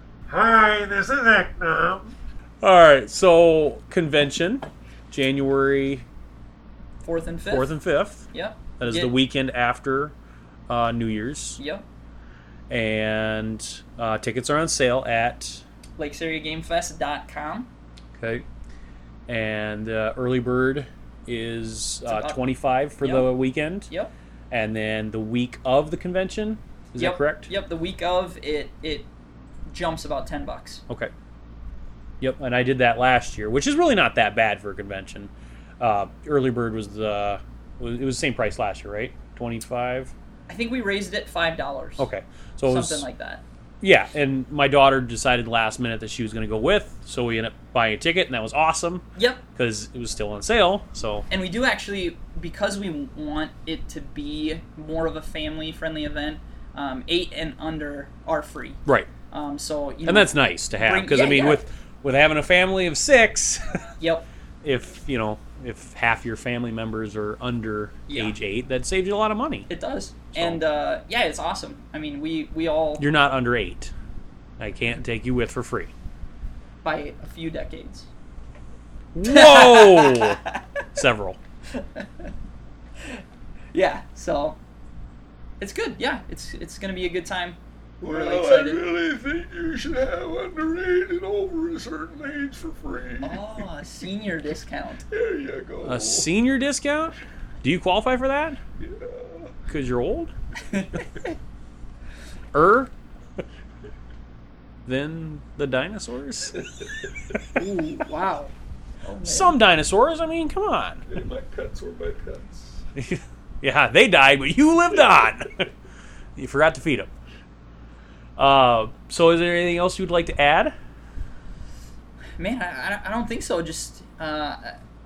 Hi, this is Eknam. All right, so convention, January Fourth and fifth. fourth and fifth. Yep. That is Yeah. the weekend after uh, New Year's, Yep. and uh, tickets are on sale at LakeSeriaGameFest.com. okay, and uh, early bird is uh, about- twenty five for the Yep. weekend, Yep. and then the week of the convention is yep. that correct? Yep. The week of it, it jumps about ten bucks. Okay. Yep, and I did that last year, which is really not that bad for a convention. Uh, early bird was the was, it was the same price last year, right? Twenty five. I think we raised it five dollars. Okay, so it was something like that. yeah, and my daughter decided last minute that she was going to go with, so we ended up buying a ticket, and that was awesome Yep. because it was still on sale. So And we do actually, because we want it to be more of a family friendly event, um, eight and under are free. right, Um, so, you know, and that's nice to have Bring- because I yeah, mean yeah. with with having a family of six, Yep. if you know if half your family members are under Yeah. age eight, that saves you a lot of money. It does. And uh, yeah, it's awesome. I mean, we, we all, You're not under eight. I can't take you with for free. by a few decades. Whoa, several. Yeah, so it's good. Yeah, it's it's gonna be a good time. We're really Well, excited. I really think you should have underage and over a certain age for free. Oh, a senior discount. There you go. A senior discount? Do you qualify for that? Yeah. Because you're old? Er? Then the dinosaurs? Ooh, wow. Oh, man. Some dinosaurs, I mean, come on. Hey, my cuts were my cuts. yeah, they died, but you lived on. you forgot to feed them. Uh, so, is there anything else you'd like to add? man, I, I don't- I don't think so. Just uh,